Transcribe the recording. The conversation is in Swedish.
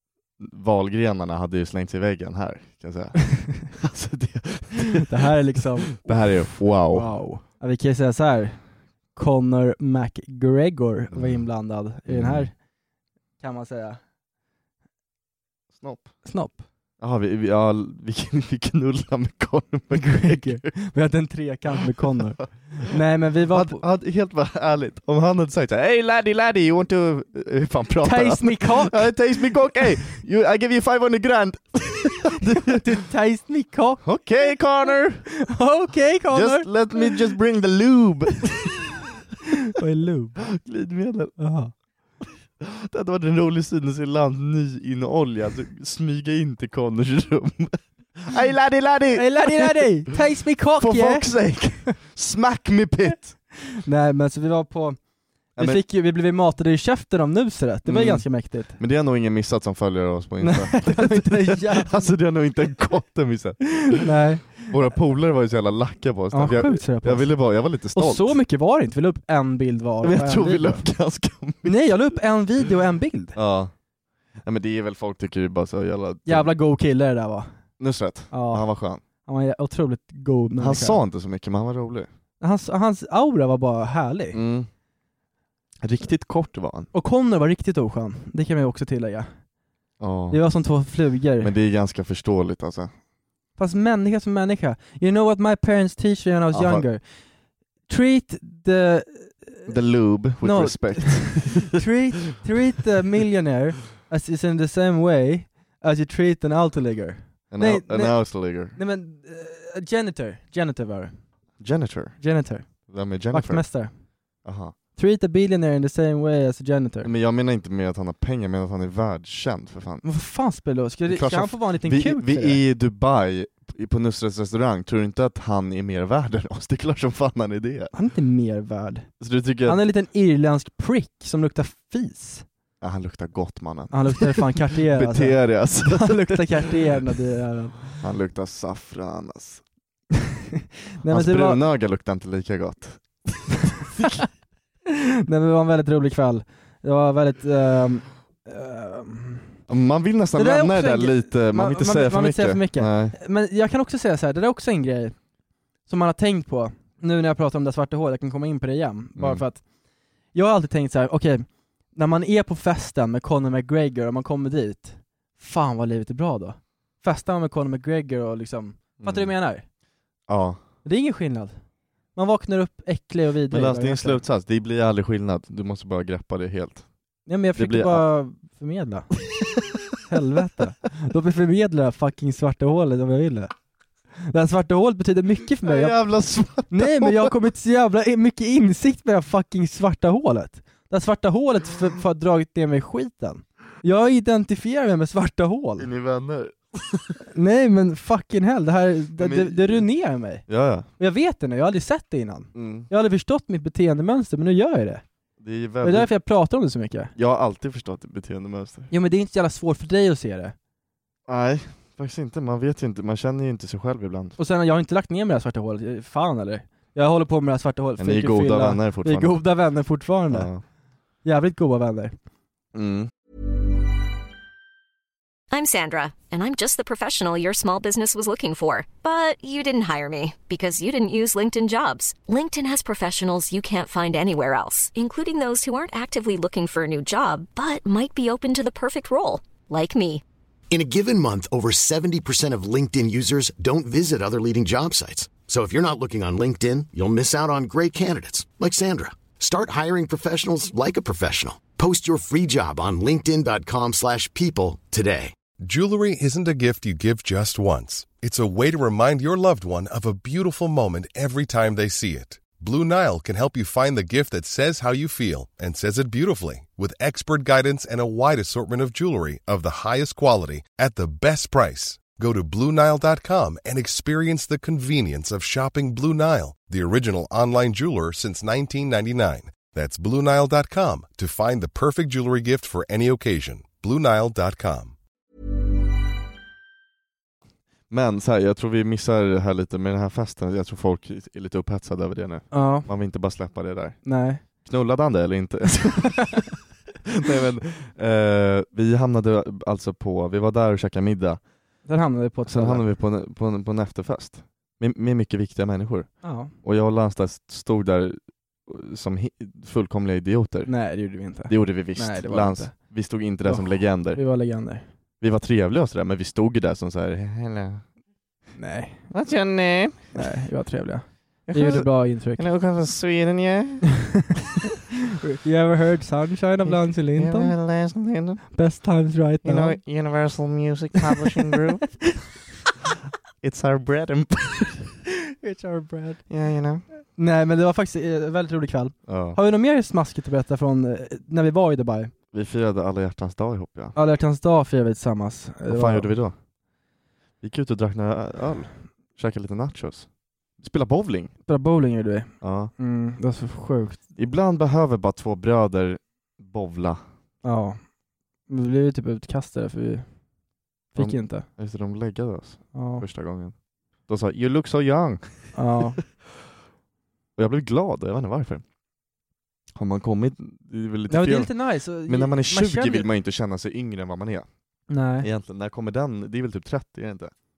valgrenarna hade ju slängt sig i väggen här kan jag säga. alltså det, Det här är liksom, det här är wow. wow. Ja, vi kan ju säga så här. Conor McGregor var Mm. inblandad i den här, kan man säga, Snopp. snopp. Jaha, vi, vi, ja, vi, vi knullar med Conor McGregor. Vi hade en trekant med Conor. Nej men vi var Hade, på... hade, helt bara ärligt, om han hade sagt såhär Hey laddie laddie, you want to... eh, Hur fan pratar han? Taste me cock! Uh, taste me cock, hey! You, I give you 500 grand! Du taste me cock! Okej okay, Connor! Okej Conor! Just let me just bring the lube! Vad är lube? Glidmedel. Jaha. Det hade varit en rolig syn att se land nyinoljad smyga in till Connors rum. Hey laddie laddie! Hey laddie laddie! Taste me cock For yeah! fuck's sake! Smack me pit! Nej men så vi var på, Ja, vi, men- fick ju, vi blev matade i käften av Nusret, det var ju Mm. ganska mäktigt. Men det har nog ingen missat som följer oss på Insta. det var inte en jävla- Alltså det har nog inte gått en missat. Nej. Våra polare var ju så jävla lacka på oss. Ja, jag, sjukt jag, jag, ville bara, jag var lite stolt. Och så mycket var det inte, vi la upp en bild var. men och en jag tror vi video. la upp ganska mycket. Nej jag la upp en video och en bild. Ja. Nej men det är väl folk tycker ju bara så jävla... Jävla go kille det där var. Nusret, Ja, han var skön. han var en jä- otroligt god människa. Han sa inte så mycket men han var rolig. Hans, hans aura var bara härlig. Mm. Riktigt kort var han. Och Connor var riktigt oskön, det kan vi också tillägga. Ja. Det var som två flugor. Men det är ganska förståeligt alltså. Fast människa som människa. You know what my parents teach me when I was Ja, fan. younger? Treat the... The lube with No. respect. treat, treat the millionaire as is in the same way as you treat an outligger. An, Nej, out, an nej. outligger. Nej men, eh, janitor. Janitor var det. Janitor. Janitor. Vem är Jennifer? Vaktmästare. Aha. Treat a billionaire in the same way as a janitor. Men jag menar inte med att han har pengar, men att han är världskänd för fan. Men vad fan spelar det? Ska, Det är det, klart ska som han få vara en liten Vi, kuk vi för det? är i Dubai, i- på Nusrets restaurang, tror du inte att han är mer värd än oss? Det är klart som fan han är det. Han är inte mer värd. Så du tycker Han är att... en liten irländsk prick som luktar fis. Ja, han luktar gott mannen. Han luktar fan Cartier alltså. Bete dig alltså. Han luktar Cartier när det är Nej Han luktar saffran alltså. men Hans det var, brunöga luktar inte lika gott. nej men det var en väldigt rolig kväll. Det var väldigt... ehm, ehm, Man vill nästan Det där är lämna det också där en gre- lite, man, man- vill inte man- säga för man vill mycket. inte säga för mycket. Nej. men jag kan också säga så här, det där är också en grej som man har tänkt på nu när jag pratar om det svarta hålet, jag kan komma in på det igen. Bara Mm. för att jag har alltid tänkt så här: okej, när man är på festen med Conor McGregor och man kommer dit, fan vad livet är bra då. Festar man med Conor McGregor och liksom, fattar du vad jag menar? Mm. Ja. Det är ingen skillnad. Man vaknar upp äcklig och vidrig. Men alltså din verkligen. slutsats, det blir aldrig skillnad, du måste bara greppa det helt. Nej men jag försöker blir- bara förmedla. Helvete. Låt mig förmedla fucking svarta hålet om jag vill det. Det här svarta hålet betyder mycket för mig. Jag, Jävla svart! nej men jag har kommit så jävla i- mycket insikt med det här fucking svarta hålet. Det här svarta hålet för, för har dragit ner mig i skiten. Jag identifierar mig med svarta Är hål. ni vänner? Nej men fucking hell, det här, det, det, det ruinerar mig. Ja, ja. Och jag vet det nu, jag har aldrig sett det innan. Mm. Jag har aldrig förstått mitt beteendemönster, men nu gör jag det. Det är Det är väldigt... därför jag pratar om det så mycket. Jag har alltid förstått ditt beteendemönster. Jo men det är inte så jävla svårt för dig att se det. Nej, faktiskt inte. Man vet ju inte, man känner ju inte sig själv ibland. Och sen, jag har inte lagt ner med det här svarta hålet, fan eller? Jag håller på med det här svarta hålet, Men ni är Fick ju goda fylla. vänner Vi är fortfarande. goda vänner fortfarande. Ja. Jävligt goda vänner. Mm. I'm Sandra, and I'm just the professional your small business was looking for. But you didn't hire me because you didn't use LinkedIn jobs. LinkedIn has professionals you can't find anywhere else, including those who aren't actively looking for a new job but might be open to the perfect role, like me. In a given month, over 70% of LinkedIn users don't visit other leading job sites. So if you're not looking on LinkedIn, you'll miss out on great candidates like Sandra. Start hiring professionals like a professional. Post your free job on linkedin.com/people slash people today. Jewelry isn't a gift you give just once. It's a way to remind your loved one of a beautiful moment every time they see it. Blue Nile can help you find the gift that says how you feel and says it beautifully with expert guidance and a wide assortment of jewelry of the highest quality at the best price. Go to BlueNile.com and experience the convenience of shopping Blue Nile, the original online jeweler since 1999. That's BlueNile.com to find the perfect jewelry gift for any occasion. BlueNile.com. Men så här, jag tror vi missar det här lite med den här festen, jag tror folk är lite upphetsade över det nu. Ja, Man vill inte bara släppa det där. nej. Knullade han det eller inte? Nej men, eh, vi hamnade alltså på, vi var där och käkade middag, Där hamnade vi på ett sen ställe. hamnade vi på en, på en, på en efterfest med, med mycket viktiga människor. Ja. Och jag och Landstad stod där eh, som hi- fullkomliga idioter. Nej, det gjorde vi inte. Det gjorde vi visst. Nej, det var Lans, inte. vi stod inte där som Ja. legender. Vi var legender. Vi var trevliga och sådär, men vi stod ju där som såhär Hello. Nej. What's your name? Nej, vi var trevliga. Jag Vi gjorde bra intryck. Hello, come from Sweden yeah? You ever heard Sunshine of Lancy Linton? Best times right You know, now. Universal Music Publishing Group. It's our bread and It's our bread. yeah, you know. Nej, men det var faktiskt eh, en väldigt rolig kväll. Har vi något mer smaskigt att berätta från eh, när vi var i Dubai? Vi firade alla hjärtans dag ihop ja. Alla hjärtans dag firade vi tillsammans. Det Vad var- fan gjorde vi då? Vi gick ut och drack några ö- öl, käkade lite nachos, spelade bowling. Spela bowling gjorde vi. Ja. Mm, det var så sjukt. Ibland behöver bara två bröder bowla. Ja. Men Vi blev ju typ utkastade för vi fick Ja. inte. Just det, de läggade oss Ja. första gången. De sa 'You look so young' ja. och jag blev glad, och jag vet inte varför. Har man kommit... Det är väl lite ja men det är fel. lite nice. Och- Men när man är 20 känner- vill man ju inte känna sig yngre än vad man är. Nej. Egentligen, när kommer den? Det är väl typ 30, är det inte?